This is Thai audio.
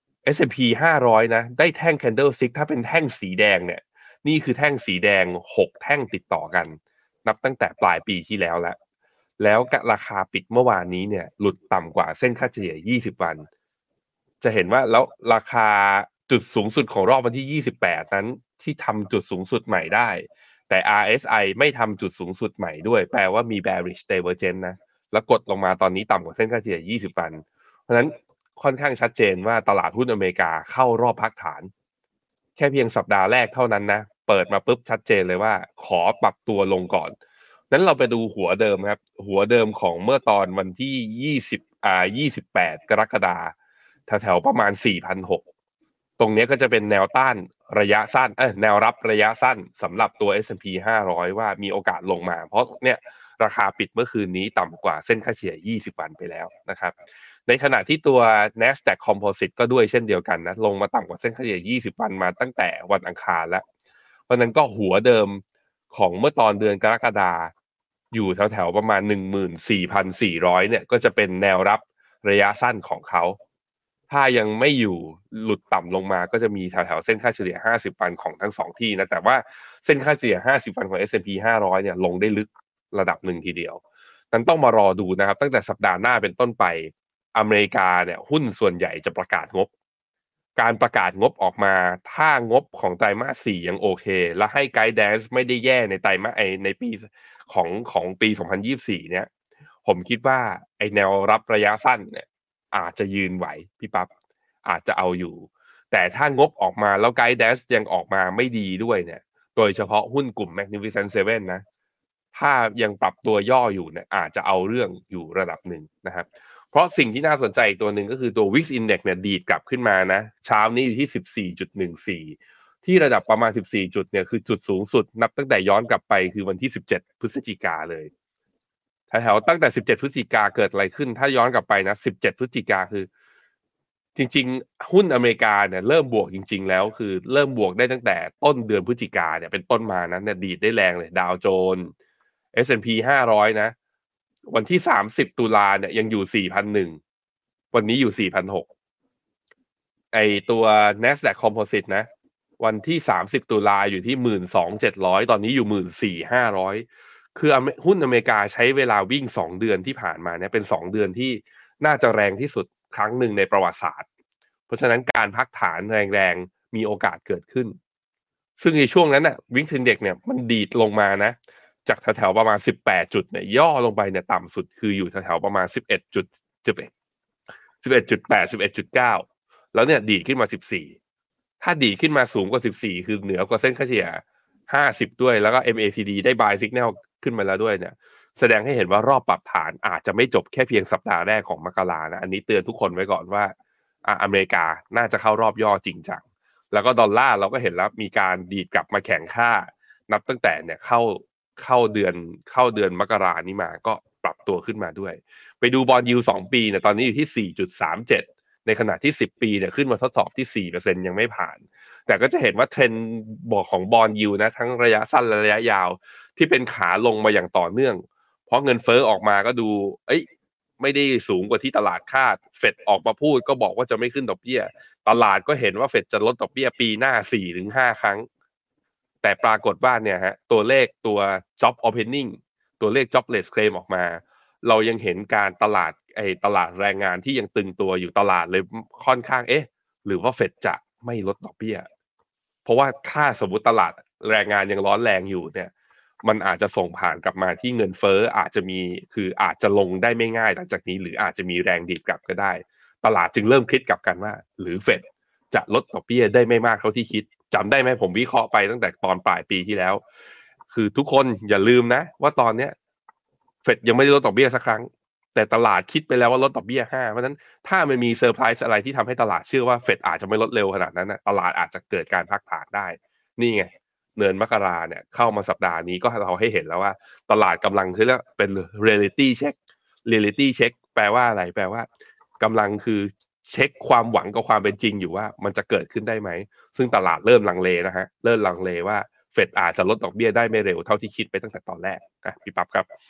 S&P 500 นะ ได้แท่ง candlestick ถ้าเป็นแท่งสีแดงเนี่ย นี่คือแท่งสีแดง 6 แท่งติดต่อกัน นับตั้งแต่ปลายปีที่แล้วแล้วแล้วราคาปิดเมื่อวานนี้เนี่ย หลุดต่ำกว่าเส้นค่าเฉลี่ย 20 วัน จะเห็นว่าแล้วราคาจุดสูงสุดของรอบวันที่ 28 นั้นที่ทำจุดสูงสุดใหม่ได้ แต่ RSI ไม่ทำจุดสูงสุดใหม่ด้วย แปลว่ามี bearish divergence นะ แล้วกดลงมาตอนนี้ต่ำกว่าเส้นค่าเฉลี่ย 20 วัน เพราะฉะนั้น ค่อนข้างชัดเจนว่าตลาดหุ้นอเมริกาเข้ารอบพักฐาน แค่เพียงสัปดาห์แรกเท่านั้นนะ เปิดมาปุ๊บชัดเจนเลยว่า ขอปรับตัวลงก่อน นั้นเราไปดูหัวเดิมครับ หัวเดิมของเมื่อตอนวันที่ 20อ่า28 กรกฎาคมแถวๆประมาณ4,600ตรงนี้ก็จะเป็นแนวต้านระยะสั้นเอ้แนวรับระยะสั้นสำหรับตัว S&P 500 ว่ามีโอกาสลงมา เพราะเนี่ยราคาปิดเมื่อคืนนี้ต่ำกว่าเส้นค่าเฉลี่ย 20 วันไปแล้วนะครับ ในขณะที่ตัว NASDAQ Composite ก็ด้วยเช่นเดียวกันนะ ลงมาต่ำกว่าเส้นเฉลี่ย 20 วันมาตั้งแต่วันอังคารแล้วเพราะนั้นก็หัวเดิมของเมื่อตอนเดือนกรกฎาอยู่แถวๆประมาณ 14,400 เนี่ย ก็จะเป็นแนวรับระยะสั้นของเขา ถ้ายังไม่อยู่หลุดต่ำลงมาก็จะมีแถวๆเส้นค่าเฉลี่ย 50 วันของทั้งสองที่นะ แต่ว่าเส้นค่าเฉลี่ย 50 วันของ S&P 500 เนี่ยลงได้ลึกระดับหนึ่งทีเดียว นั้นต้องมารอดูนะครับ ตั้งแต่สัปดาห์หน้าเป็นต้นไป อเมริกาเนี่ยหุ้นส่วนใหญ่จะประกาศงบ การประกาศงบออกมา ถ้างบของไตรมาสสี่ยังโอเค และให้ไกด์แดนซ์ไม่ได้แย่ในไตรมาสไอในปีของของปี 2024 เนี่ย ผมคิดว่าไอแนวรับระยะสั้นเนี่ยอาจจะยืนไหวพี่ปับ๊บอาจจะเอาอยู่ แต่ถ้างบออกมาแล้วไกด์แดนซ์ยังออกมาไม่ดีด้วยเนี่ย โดยเฉพาะหุ้นกลุ่ม Magnificent Seven นะถ้ายังปรับตัวย่ออยู่เนี่ยอาจจะเอาเรื่องอยู่ระดับหนึ่งนะครับ เพราะสิ่งที่น่าสนใจอีกตัวหนึ่งก็คือตัว Wix Index เนี่ยดีดกลับขึ้นมานะ เช้านี้อยู่ที่ 14.14 ที่ระดับประมาณ 14 จุดเนี่ยคือจุดสูงสุด นับตั้งแต่ย้อนกลับไปคือวันที่ 17 พฤศจิกาเลยแถวๆตั้งแต่ 17 พฤศจิกาเกิดอะไรขึ้น ถ้าย้อนกลับไปนะ 17 พฤศจิกาคือ จริง ๆ หุ้นอเมริกาเนี่ยเริ่มบวกจริง ๆ แล้วคือเริ่มบวกได้ตั้งแต่ต้นเดือนพฤศจิกาเนี่ยเป็นต้นมานั้นเนี่ยดีดได้แรงเลยดาวโจนส์ S&P 500 นะ วันที่30ตุลาเนี่ยยังอยู่4,001วันนี้อยู่4,006ไอตัว NASDAQ Composite นะ วันที่30ตุลาอยู่ที่12,700ตอนนี้อยู่14,500คือหุ้นอเมริกาใช้เวลาวิ่ง2เดือนที่ผ่านมาเนี่ยเป็น2เดือนที่น่าจะแรงที่สุดครั้งหนึ่งในประวัติศาสตร์ เพราะฉะนั้นการพักฐานแรงๆ มีโอกาสเกิดขึ้น ซึ่งในช่วงนั้นน่ะวิกซินเด็กเนี่ยมันดีดลงมานะ จากแถวๆประมาณ 18 จุดเนี่ยย่อลงไปเนี่ยต่ำสุดคืออยู่แถวๆประมาณ 11จุด11 11.8 11.9 แล้วเนี่ยดีดขึ้นมา 14 ถ้าดีดขึ้นมาสูงกว่า 14 คือเหนือกว่าเส้นค่าเฉลี่ย 50 ด้วยแล้วก็ MACD ได้ buy signal ขึ้นมาแล้วด้วยเนี่ยแสดงให้เห็นว่ารอบปรับฐานอาจจะไม่จบแค่เพียงสัปดาห์แรกของมกรานะ อันนี้เตือนทุกคนไว้ก่อนว่าอะอเมริกาน่าจะเข้ารอบย่อจริงจังแล้วก็ดอลลาร์เราก็เห็นแล้วมีการดีดกลับมาแข็งค่า นับตั้งแต่เนี่ยเข้า เข้าเดือนเข้าเดือนมกรานี้มาก็ปรับตัวขึ้นมาด้วย ไปดูบอลยูสองปีเนี่ยตอนนี้อยู่ที่ 4.37 ในขณะที่ 10 ปีเนี่ยขึ้นมาทดสอบที่ 4%ยังไม่ผ่าน แต่ก็จะเห็นว่าเทรนด์บอกของบอลยูนะ ทั้งระยะสั้นและระยะยาว ที่เป็นขาลงมาอย่างต่อเนื่อง เพราะเงินเฟ้อออกมาก็ดู เอ้ยไม่ได้สูงกว่าที่ตลาดคาด เฟดออกมาพูดก็บอกว่าจะไม่ขึ้นดอกเบี้ย ตลาดก็เห็นว่าเฟดจะลดดอกเบี้ยปีหน้า4-5 ครั้ง แต่ปรากฏว่าเนี่ยฮะตัวเลขตัว job opening ตัวเลข jobless claim ออกมา เรายังเห็นการตลาดไอ้ตลาดแรงงานที่ยังตึงตัวอยู่ตลาดเลยค่อนข้างเอ๊ะ หรือว่าเฟดจะไม่ลดดอกเบี้ย เพราะว่าถ้าสมมติตลาดแรงงานยังร้อนแรงอยู่เนี่ย มันอาจจะส่งผ่านกลับมาที่เงินเฟ้ออาจจะมีคืออาจจะลงได้ไม่ง่ายหลังจากนี้ หรืออาจจะมีแรงดีดกลับก็ได้ ตลาดจึงเริ่มคิดกลับกันว่า หรือเฟดจะลดดอกเบี้ยได้ไม่มากเท่าที่คิด จำได้ไหมผมวิเคราะห์ไปตั้งแต่ตอนปลายปีที่แล้ว คือทุกคนอย่าลืมนะ ว่าตอนเนี้ยเฟดยังไม่ได้ลดดอกเบี้ยสักครั้ง แต่ตลาดคิดไปแล้วว่าลดดอกเบี้ยห้าเพราะฉะนั้นถ้ามันมีเซอร์ไพรส์อะไรที่ทำให้ตลาดเชื่อว่าเฟดอาจจะไม่ลดเร็วขนาดนั้นนะตลาดอาจจะเกิดการพักฐานได้ นี่ไงเดือนมกราเนี่ยเข้ามาสัปดาห์นี้ก็เราให้เห็นแล้วว่า ตลาดกำลังคือเรียกเป็น reality check reality check แปลว่าอะไร แปลว่ากำลังคือ เช็คความหวังกับความเป็นจริงอยู่ว่ามันจะเกิดขึ้นได้ไหม ซึ่งตลาดเริ่มลังเลนะฮะ เริ่มลังเลว่าเฟดอาจจะลดดอกเบี้ยได้ไม่เร็วเท่าที่คิดไปตั้งแต่ตอนแรกอะพี่ปั๊บครับ